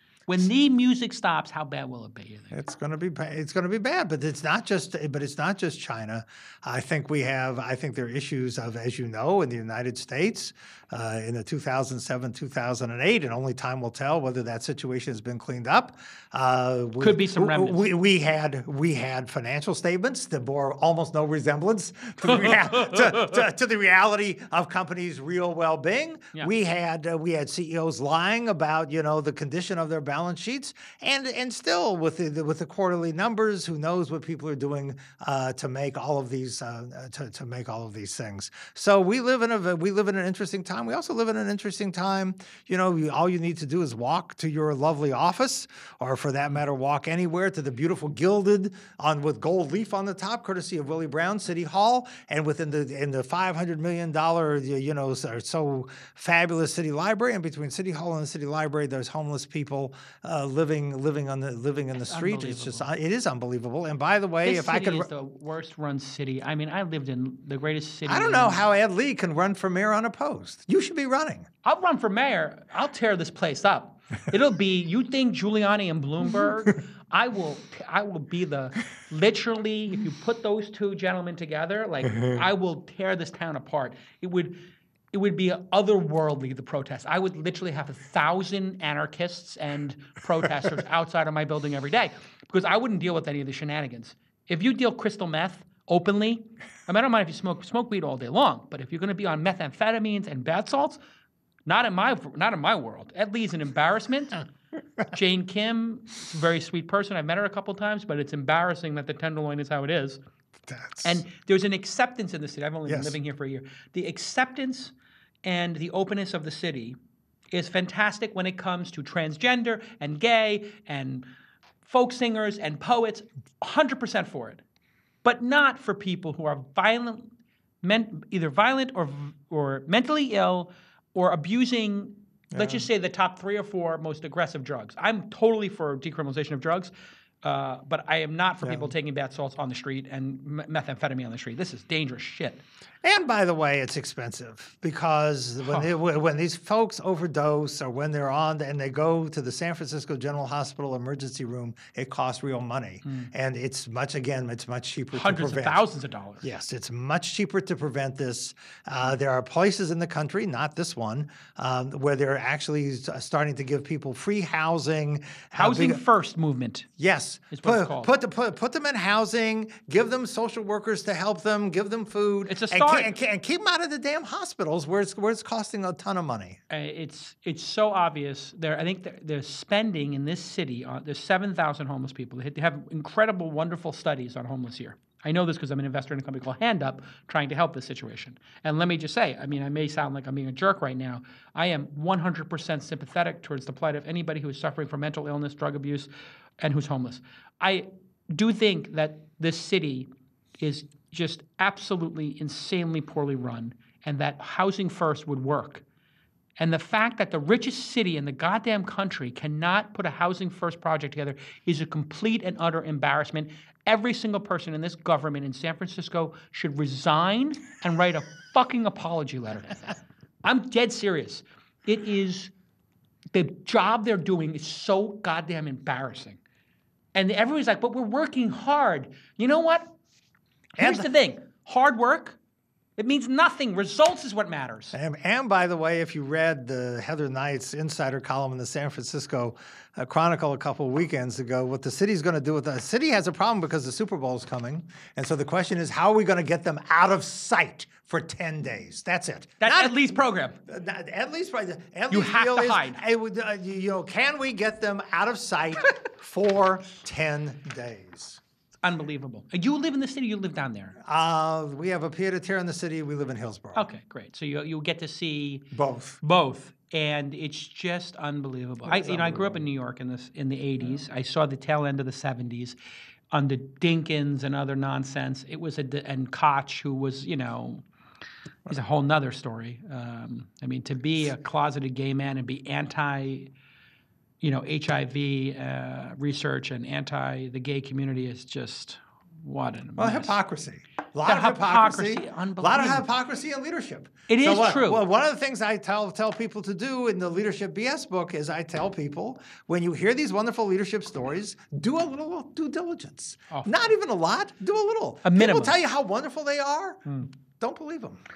when the music stops how bad will it be you think? It's going to be it's going to be bad, but it's not just but it's not just China. I think we have I think there are issues of as you know in the United States uh, in the 2007 2008 and only time will tell whether that situation has been cleaned up. Uh, we, Could be some remnants. We, we had we had financial statements that bore almost no resemblance to the, rea- to, to, to the reality of companies' real well-being. Yeah. We had uh, we had CEOs lying about you know the condition of their balance sheets, and and still with the with the quarterly numbers, who knows what people are doing uh, to make all of these uh, to, to make all of these things. So we live in a we live in an interesting time. We also live in an interesting time. You know, you, all you need to do is walk to your lovely office, or for that matter, walk anywhere to the beautiful gilded on with gold leaf on the top, courtesy of Willie Brown City Hall, and within the in the five hundred million dollar you know so fabulous city library, and between City Hall and the city library, there's homeless people uh, living living on the living in the street. It's just it is unbelievable. And by the way, this if I could. is the worst run city i mean i lived in the greatest city I don't know how Ed Lee can run for mayor unopposed. You should be running. I'll run for mayor. I'll tear this place up. It'll be you think Giuliani and Bloomberg. I will. I will be the literally. If you put those two gentlemen together, like I will tear this town apart. It would. It would be otherworldly. The protest. I would literally have a thousand anarchists and protesters outside of my building every day because I wouldn't deal with any of the shenanigans. If you deal crystal meth openly, I mean, I don't mind if you smoke smoke weed all day long, but if you're going to be on methamphetamines and bath salts, not in my not in my world. Ed Lee's an embarrassment. Jane Kim, very sweet person. I've met her a couple times, but it's embarrassing that the Tenderloin is how it is. That's, And there's an acceptance in the city. I've only been living here for a year. The acceptance and the openness of the city is fantastic when it comes to transgender and gay and folk singers and poets. 100% for it, but not for people who are violent, men, either violent or or mentally ill or abusing. Let's just say the top three or four most aggressive drugs. I'm totally for decriminalization of drugs. Uh, but I am not for people taking bath salts on the street and me- methamphetamine on the street. This is dangerous shit. And by the way, it's expensive because when, they, when these folks overdose or when they're on and they go to the San Francisco General Hospital emergency room, it costs real money. And it's much, again, it's much cheaper. Hundreds of thousands of dollars. Yes, it's much cheaper to prevent this. Uh, there are places in the country, not this one, um, where they're actually starting to give people free housing. Housing big- first movement. Yes, is what it's put, called. put, the, put put them in housing. Give them social workers to help them. Give them food. It's a and And, and keep them out of the damn hospitals where it's where it's costing a ton of money. Uh, it's it's so obvious. There, I think they're, they're spending in this city. On, there's seven thousand homeless people. They have incredible, wonderful studies on homeless here. I know this because I'm an investor in a company called Hand Up, trying to help this situation. And let me just say, I mean, I may sound like I'm being a jerk right now. I am 100% sympathetic towards the plight of anybody who is suffering from mental illness, drug abuse, and who's homeless. I do think that this city is just absolutely insanely poorly run, and that housing first would work. And the fact that the richest city in the goddamn country cannot put a housing first project together is a complete and utter embarrassment. Every single person in this government in San Francisco should resign and write a fucking apology letter. I'm dead serious. It is the job they're doing is so goddamn embarrassing. And everybody's like, but we're working hard. You know what? Here's the thing hard work, it means nothing. Results is what matters. And, and by the way, if you read the Heather Knight's insider column in the San Francisco uh, Chronicle a couple of weekends ago, what the city's going to do with the city has a problem because the Super Bowl is coming, and so the question is, how are we going to get them out of sight for ten days? That's it. That's Not- at least program. Uh, not- At least, at You least have to is- hide. Would, uh, you you know, can we get them out of sight for ten days? Unbelievable. You live in the city, you live down there. Uh, we have a pied a terre in the city. We live in Hillsborough. Okay, great. So you you get to see Both. both, and it's just unbelievable. I you know I grew up in New York in this in the '80s. I saw the tail end of the '70s under Dinkins and other nonsense. It was a and Koch who was you know. He's a whole nother story. Um, I mean, to be a closeted gay man and be anti, you know, HIV uh, research and anti the gay community is just what an Well, mess. hypocrisy. A lot The of hypocrisy. hypocrisy, A lot of hypocrisy in leadership. It so is what- true. Well, one of the things I tell tell people to do in the leadership BS book is I tell people when you hear these wonderful leadership stories, do a little due diligence. Not even a lot. Do a little. A minimum. People tell you how wonderful they are. Don't believe them.